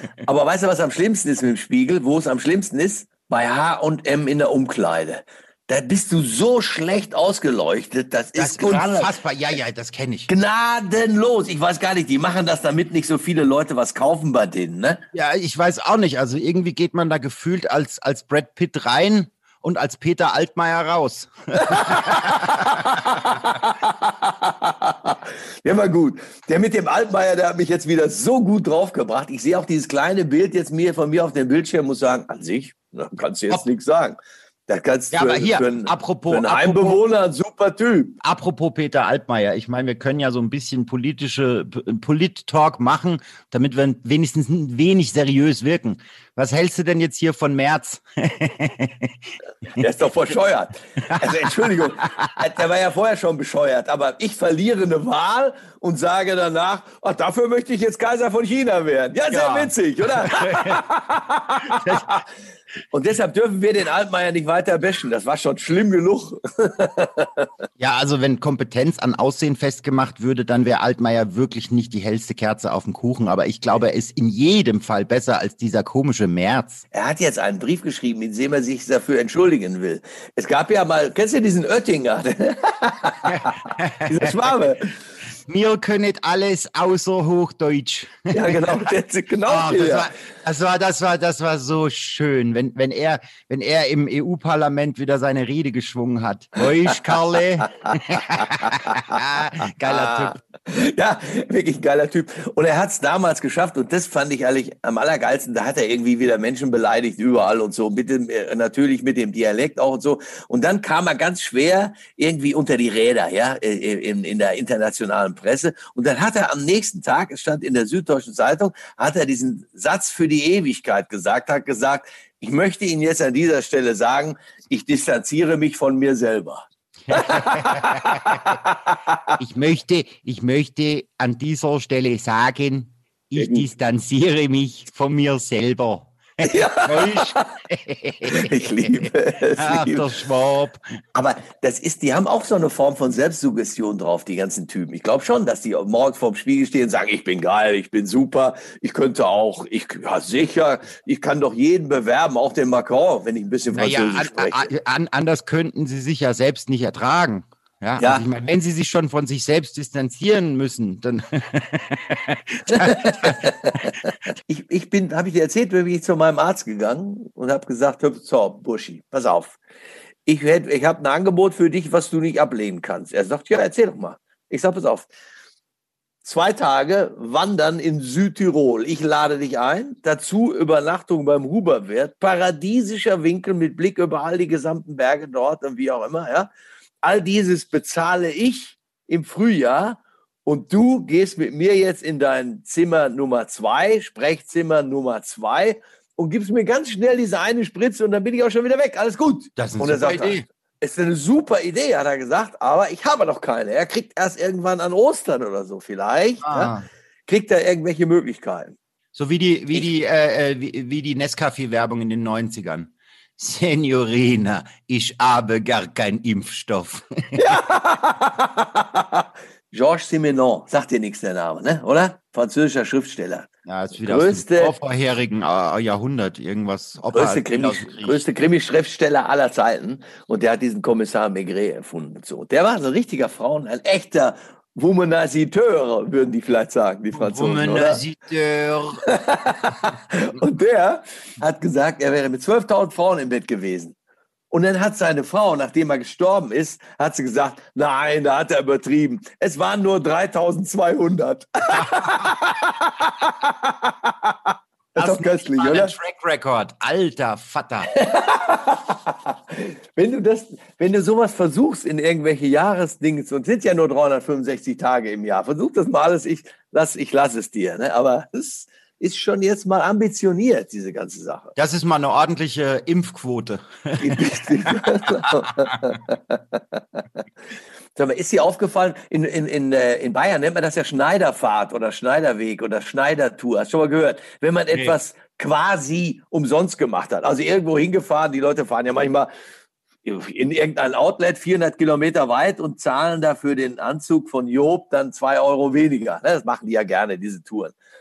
Aber weißt du, was am schlimmsten ist mit dem Spiegel? Wo es am schlimmsten ist? Bei H&M in der Umkleide. Da bist du so schlecht ausgeleuchtet. Das, das ist unfassbar. Ja, ja, das kenne ich. Gnadenlos. Ich weiß gar nicht, die machen das, damit nicht so viele Leute was kaufen bei denen, ne? Ja, ich weiß auch nicht. Also irgendwie geht man da gefühlt als, als Brad Pitt rein und als Peter Altmaier raus. Der war gut. Der mit dem Altmaier, der hat mich jetzt wieder so gut draufgebracht. Ich sehe auch dieses kleine Bild jetzt mir von mir auf dem Bildschirm, muss sagen, an sich, kannst du jetzt nichts sagen. Da kannst ja, du aber hier, für einen, apropos, für einen Heimbewohner ein super Typ. Apropos Peter Altmaier, ich meine, wir können ja so ein bisschen politische Polit-Talk machen, damit wir wenigstens ein wenig seriös wirken. Was hältst du denn jetzt hier von März? Der ist doch bescheuert. Also Entschuldigung, der war ja vorher schon bescheuert, aber ich verliere eine Wahl und sage danach, ach, dafür möchte ich jetzt Kaiser von China werden. Ja, sehr ja. witzig, oder? Und deshalb dürfen wir den Altmaier nicht weiter bashen. Das war schon schlimm genug. ja, also wenn Kompetenz an Aussehen festgemacht würde, dann wäre Altmaier wirklich nicht die hellste Kerze auf dem Kuchen. Aber ich glaube, er ist in jedem Fall besser als dieser komische März. Er hat jetzt einen Brief geschrieben, in dem er sich dafür entschuldigen will. Es gab ja mal, kennst du diesen Oettinger? Dieser Schwabe. Wir können alles außer Hochdeutsch. Ja, genau. genau oh, das, war, das, war, das, war, so schön, wenn, wenn, er, wenn er im EU-Parlament wieder seine Rede geschwungen hat. Deutsch, Karle. geiler Typ. Ja, wirklich ein geiler Typ. Und er hat es damals geschafft und das fand ich eigentlich am allergeilsten. Da hat er irgendwie wieder Menschen beleidigt überall und so. Mit dem, äh, natürlich mit dem Dialekt auch und so. Und dann kam er ganz schwer irgendwie unter die Räder, ja, äh, in, in der internationalen Presse. Und dann hat er am nächsten Tag, es stand in der Süddeutschen Zeitung, hat er diesen Satz für die Ewigkeit gesagt, hat gesagt, ich möchte Ihnen jetzt an dieser Stelle sagen, ich distanziere mich von mir selber. ich möchte, ich möchte an dieser Stelle sagen, ich distanziere mich von mir selber. Ja. ich liebe es. Ach, liebe. der Schwab. Aber das ist, die haben auch so eine Form von Selbstsuggestion drauf, die ganzen Typen. Ich glaube schon, dass die morgens vorm Spiegel stehen und sagen, ich bin geil, ich bin super, ich könnte auch, ich, ja sicher, ich kann doch jeden bewerben, auch den Macron, wenn ich ein bisschen Französisch naja, an, spreche. An, anders könnten sie sich ja selbst nicht ertragen. Ja, ja. Also ich meine, wenn sie sich schon von sich selbst distanzieren müssen, dann. ich, ich bin, habe ich dir erzählt, bin ich zu meinem Arzt gegangen und habe gesagt, so, Buschi, pass auf. Ich, ich habe ein Angebot für dich, was du nicht ablehnen kannst. Er sagt, ja, erzähl doch mal. Ich sage, pass auf. Zwei Tage wandern in Südtirol. Ich lade dich ein. Dazu Übernachtung beim Huberwert. Paradiesischer Winkel mit Blick über all die gesamten Berge dort und wie auch immer, ja all dieses bezahle ich im Frühjahr und du gehst mit mir jetzt in dein Zimmer Nummer zwei, Sprechzimmer Nummer zwei und gibst mir ganz schnell diese eine Spritze und dann bin ich auch schon wieder weg. Alles gut. Das ist eine und er super sagt, Idee. Ist eine super Idee, hat er gesagt, aber ich habe noch keine. Er kriegt erst irgendwann an Ostern oder so vielleicht. Ah. Ja, kriegt er irgendwelche Möglichkeiten. So wie die, wie die, äh, äh wie, wie die Nescafé-Werbung in den 90ern. Signorina, ich habe gar keinen Impfstoff. Ja. Georges Simenon, sagt dir nichts der Name, ne? oder? Französischer Schriftsteller. Ja, ist wieder Größte- aus dem vorherigen äh, Jahrhundert irgendwas. Größte Krimi, größte Krimi-Schriftsteller aller Zeiten. Und der hat diesen Kommissar Maigret erfunden. und So. Der war so ein richtiger Frauen, ein echter Womanisateur, würden die vielleicht sagen, die Franzosen. Womanisateur. Und der hat gesagt, er wäre mit 12.000 Frauen im Bett gewesen. Und dann hat seine Frau, nachdem er gestorben ist, hat sie gesagt, nein, da hat er übertrieben. Es waren nur 3.200. das ist doch köstlich, oder? Track Record. Alter Vater. Wenn du das, wenn du sowas versuchst in irgendwelche Jahresdings und sind ja nur 365 Tage im Jahr, versuch das mal alles. Ich lass, ich lass es dir. Ne? Aber es ist schon jetzt mal ambitioniert diese ganze Sache. Das ist mal eine ordentliche Impfquote. Sag mal, ist dir aufgefallen, in, in, in, äh, in Bayern nennt man das ja Schneiderfahrt oder Schneiderweg oder Schneidertour. Hast du schon mal gehört? Wenn man etwas quasi umsonst gemacht hat. Also irgendwo hingefahren, die Leute fahren ja manchmal in irgendein Outlet 400 Kilometer weit und zahlen dafür den Anzug von Job dann zwei Euro weniger. Ne, Das machen die ja gerne, diese Touren.